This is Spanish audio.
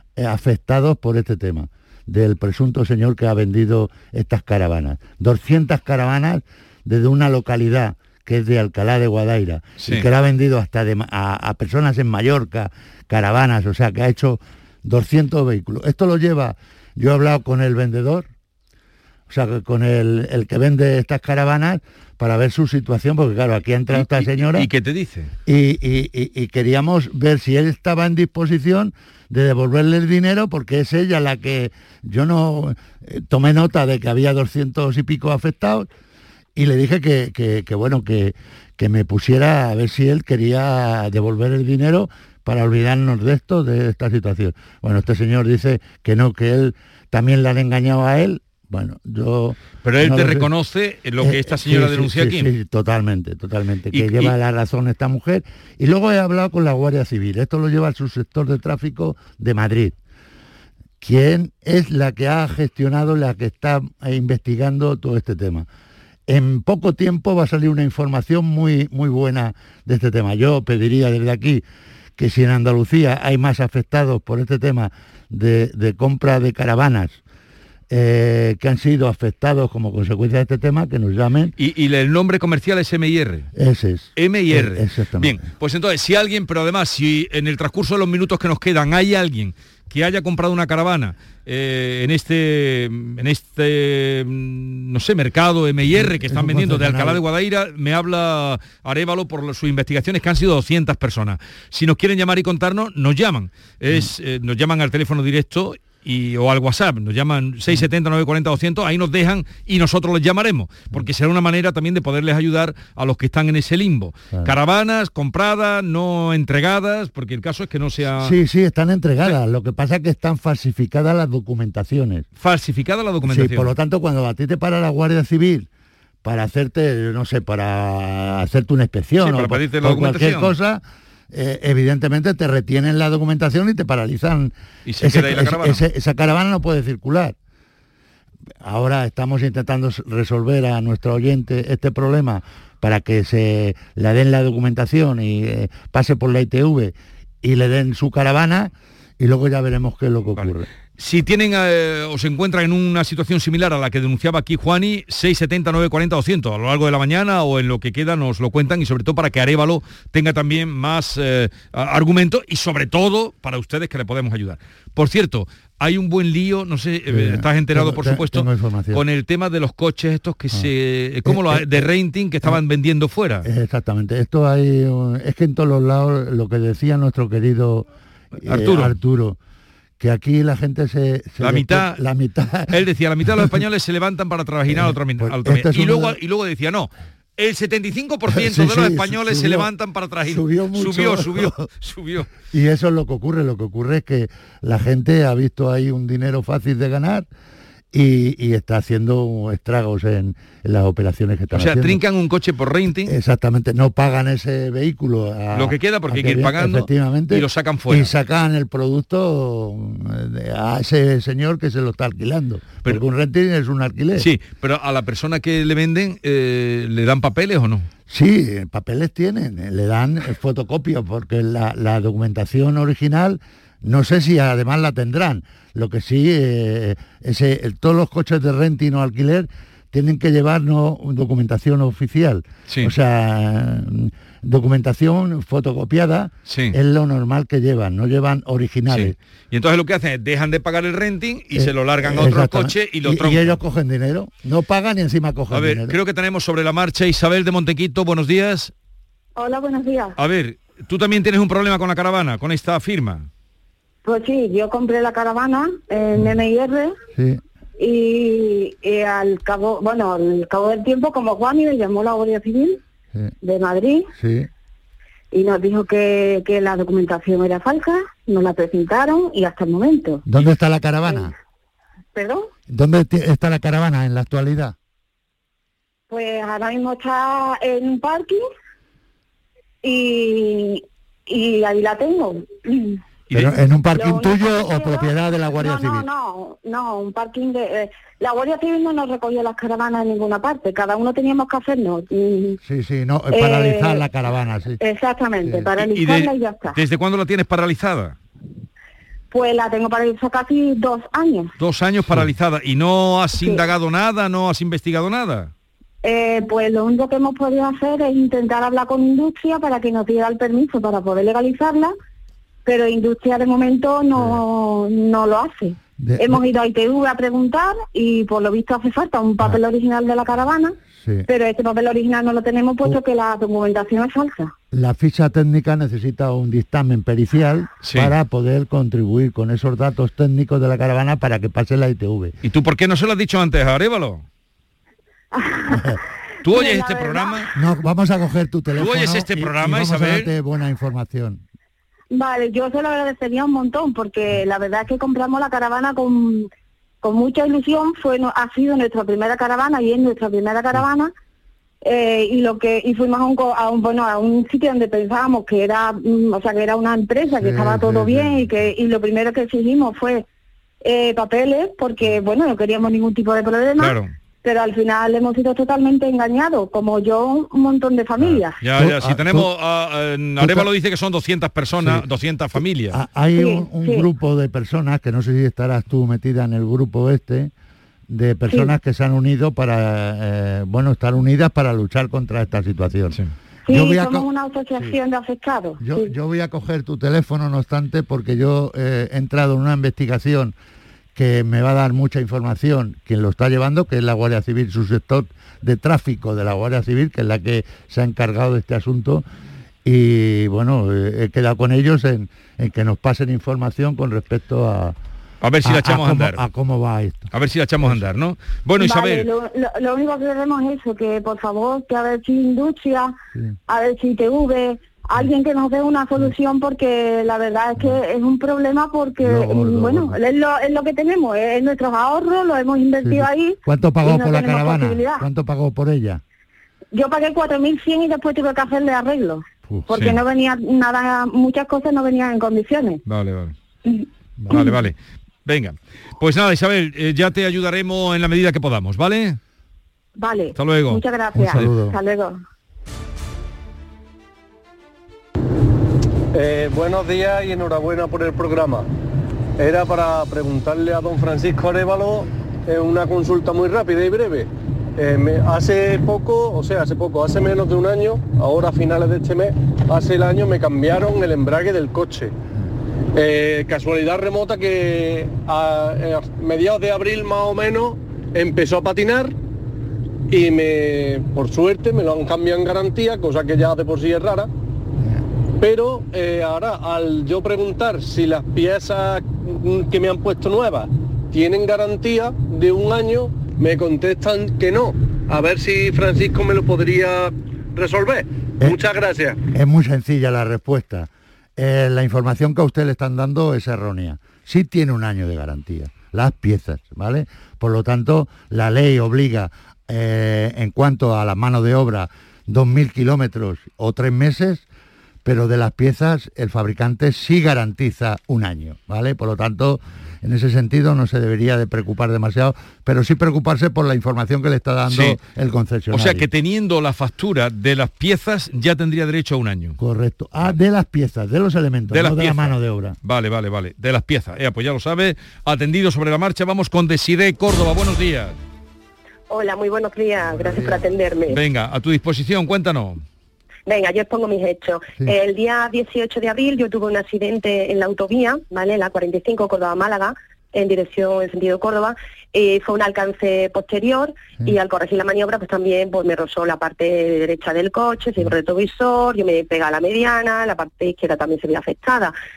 eh, afectados por este tema del presunto señor que ha vendido estas caravanas. 200 caravanas desde una localidad que es de Alcalá de Guadaira, y que la ha vendido hasta a, personas en Mallorca, caravanas, o sea, que ha hecho 200 vehículos. Esto lo lleva, yo he hablado con el vendedor, o sea, con el, el que vende estas caravanas, para ver su situación, porque claro, aquí ha entrado esta señora. ¿Y, qué te dice? Y, queríamos ver si él estaba en disposición de devolverle el dinero, porque es ella la que yo no eh, tomé nota de que había 200 y pico afectados, y le dije que, bueno, que, que me pusiera a ver si él quería devolver el dinero para olvidarnos de esto, de esta situación. Bueno, este señor dice que no, que él también le han engañado a él bueno, yo... Pero él te reconoce lo que esta señora eh, denuncia aquí. Sí, totalmente, totalmente, que lleva la razón esta mujer. Y luego he hablado con la Guardia Civil, esto lo lleva el subsector de tráfico de Madrid, quien es la que ha gestionado, la que está investigando todo este tema. En poco tiempo va a salir una información muy, muy buena de este tema. Yo pediría desde aquí que si en Andalucía hay más afectados por este tema de compra de caravanas, eh, que han sido afectados como consecuencia de este tema, que nos llamen. ¿Y, el nombre comercial es MIR? Ese es. MIR. Eh, exactamente. Bien, pues entonces, si alguien, pero además, si en el transcurso de los minutos que nos quedan hay alguien que haya comprado una caravana eh, en este en este mm, no sé mercado MIR que están vendiendo de Alcalá de Guadaira me habla Arevalo por sus investigaciones que han sido 200 personas si nos quieren llamar y contarnos nos llaman es nos llaman al teléfono directo o al WhatsApp, nos llaman 670 940 200, ahí nos dejan y nosotros les llamaremos, porque será una manera también de poderles ayudar a los que están en ese limbo. Caravanas compradas, no entregadas, porque el caso es que no sea... Sí, sí, están entregadas, lo que pasa es que están falsificadas las documentaciones. Falsificada la documentación. Sí, por lo tanto, cuando a ti te para la Guardia Civil para hacerte, no sé, para hacerte una inspección o cualquier cosa, eh, evidentemente te retienen la documentación y te paralizan. ¿Y esa caravana no puede circular. Ahora estamos intentando resolver a nuestro oyente este problema para que se le den la documentación y eh, pase por la ITV y le den su caravana y luego ya veremos qué es lo que ocurre. Si tienen eh, o se encuentran en una situación similar a la que denunciaba aquí Juani, 670 940 200 a lo largo de la mañana o en lo que queda nos lo cuentan y sobre todo para que Arevalo tenga también más eh, argumentos y sobre todo para ustedes que le podemos ayudar. Por cierto, hay un buen lío, no sé, eh, estás enterado tengo- por supuesto, con el tema de los coches estos que se, ¿cómo lo, eh, de renting que estaban vendiendo fuera. Exactamente. Esto hay, es que en todos los lados lo que decía nuestro querido Arturo. Arturo, que aquí la gente se, se La mitad, la mitad, él decía, la mitad de los españoles se levantan para trabajar pues esto es y luego de- y luego decía, no, el 75% Sí, de los sí, españoles se levantan para trabajar. subió mucho. subió, subió, subió. Y eso es lo que ocurre. Lo que ocurre es que la gente ha visto ahí un dinero fácil de ganar y, y está haciendo estragos en, en las operaciones que O están sea, haciendo. trincan un coche por renting, Exactamente, no pagan ese vehículo. a- lo que queda porque hay que ir pagando efectivamente, y lo sacan fuera. Y sacan el producto eh, a ese señor que se lo está alquilando. porque un renting es un alquiler. Sí, pero a la persona que le venden, eh, ¿le dan papeles o no? Sí, papeles tienen, eh, le dan fotocopias porque la, la documentación original no sé si además la tendrán. Lo que sí, eh, ese, el- todos los coches de renting o alquiler tienen que llevar no, documentación oficial. O sea, documentación fotocopiada es lo normal que llevan, no llevan originales. Y entonces lo que hacen es dejan de pagar el renting y Eh, se lo largan a otro exactamente. coche y lo y, troncan. ellos cogen dinero, no pagan y encima cogen A ver, dinero. creo que tenemos sobre la marcha Isabel de Montequito, buenos días. Hola, buenos días. A ver, tú también tienes un problema con la caravana, con esta firma. Pues sí, yo compré la caravana en MIR Sí. y, y al cabo, bueno, al cabo del tiempo, como Juan me llamó la Guardia Civil Sí. de Madrid Sí. y nos dijo que, que la documentación era falsa, nos la presentaron y hasta el momento. ¿Dónde está la caravana? ¿Perdón? ¿Dónde está la caravana en la actualidad? Pues ahora mismo está en un parking y, y ahí la tengo. Pero en un parking tuyo o propiedad de la Guardia no, Civil. No, no, no, un parking de... eh, la Guardia Civil no nos recogió las caravanas en ninguna parte, cada uno teníamos que hacernos. mm, Sí, sí, no, Eh, paralizar la caravana, sí. Exactamente, ¿Y paralizarla de- y ya está. desde cuándo la tienes paralizada? Pues la tengo paralizada casi dos años. Dos años paralizada y no has Sí. indagado nada, no has investigado nada. Eh, pues lo único que hemos podido hacer es intentar hablar con Industria para que nos diera el permiso para poder legalizarla, pero Industria de momento no, no lo hace. De- hemos ido a ITV a preguntar y por lo visto hace falta un papel original de la caravana, Sí. pero este papel original no lo tenemos puesto que la documentación es falsa. La ficha técnica necesita un dictamen pericial Sí. para poder contribuir con esos datos técnicos de la caravana para que pase la ITV. ¿Y tú por qué no se lo has dicho antes a Arévalo? ¿Tú oyes este verdad- programa? No, vamos a coger tu teléfono. oyes este y- y programa, vamos a darte buena información. Vale, yo se lo agradecería un montón porque la verdad es que compramos la caravana con, con mucha ilusión, fue no- ha sido nuestra primera caravana y es nuestra primera caravana. Eh, y lo que y fuimos a un, co- a un bueno a un sitio donde pensábamos que era mm, o sea que era una empresa que estaba todo bien y que y lo primero que exigimos fue eh, papeles porque bueno no queríamos ningún tipo de problema. Claro. Pero al final hemos sido totalmente engañados como yo un montón de familias Ya, ya, si ah, tenemos, a- tú Arévalo ta- dice que son 200 personas, Sí. 200 familias. Ah, Hay Sí, un, un sí. grupo de personas, que no sé si estarás tú metida en el grupo este, de personas que se han unido para, eh, bueno, estar unidas para luchar contra esta situación. sí Yo voy a somos una asociación de afectados Yo, sí. yo voy a coger tu teléfono, no obstante, porque yo eh, he entrado en una investigación que me va a dar mucha información quien lo está llevando, que es la Guardia Civil, su sector de tráfico de la Guardia Civil, que es la que se ha encargado de este asunto. Y bueno, eh, he quedado con ellos en, en que nos pasen información con respecto a, A ver si la echamos a, cómo, andar. a cómo va esto. A ver si la echamos a andar, ¿no? Bueno, Vale, Isabel, lo, lo- lo único que queremos es eso, que por favor, que a ver si Industria, a ver si TV, alguien que nos dé una solución, porque la verdad es que es un problema porque, No, bueno, gordo. es lo, es lo que tenemos, es nuestros ahorros, lo hemos invertido Sí, ahí. ¿Cuánto pagó no por la caravana? ¿Cuánto pagó por ella? Yo pagué 4.100 y después tuve que hacerle arreglos, Uf, porque sí. no venía nada, muchas cosas no venían en condiciones. Vale, vale. Vale, vale. Venga. Pues nada, Isabel, eh, ya te ayudaremos en la medida que podamos, ¿vale? Vale. Hasta luego. Muchas gracias. Hasta luego. Eh, buenos días y enhorabuena por el programa. Era para preguntarle a don Francisco Arevalo eh, una consulta muy rápida y breve. Eh, hace poco, o sea, hace poco, hace menos de un año, ahora a finales de este mes, hace el año me cambiaron el embrague del coche. Eh, casualidad remota que a, a mediados de abril más o menos empezó a patinar y me, por suerte me lo han cambiado en garantía, cosa que ya de por sí es rara. Pero eh, ahora al yo preguntar si las piezas mm, que me han puesto nuevas tienen garantía de un año, me contestan que no. A ver si Francisco me lo podría resolver. Muchas gracias. Es muy sencilla la respuesta. Eh, la información que a usted le están dando es errónea. Sí tiene un año de garantía, las piezas, ¿vale? Por lo tanto, la ley obliga eh, en cuanto a la mano de obra 2.000 kilómetros o tres meses, pero de las piezas el fabricante sí garantiza un año, ¿vale? Por lo tanto, en ese sentido no se debería de preocupar demasiado, pero sí preocuparse por la información que le está dando Sí. el O concesionario. sea que teniendo la factura de las piezas ya tendría derecho a un año. Correcto. Ah, de las piezas, de los elementos, De no las de la piezas. mano de obra. Vale, vale, vale. De las piezas. Eh, pues ya lo sabe. Atendido sobre la marcha. Vamos con Desiré Córdoba. Buenos días. Hola, muy buenos días. Gracias por atenderme. Venga, a tu disposición, cuéntanos. Venga, yo expongo mis hechos. El día 18 de abril yo tuve un accidente en la autovía, ¿vale? La 45 Córdoba-Málaga, en dirección en sentido Córdoba. Eh, fue un alcance posterior y al corregir la maniobra pues también pues me rozó la parte derecha del coche, se el retrovisor, yo me pega a la mediana, la parte izquierda también se ve afectada.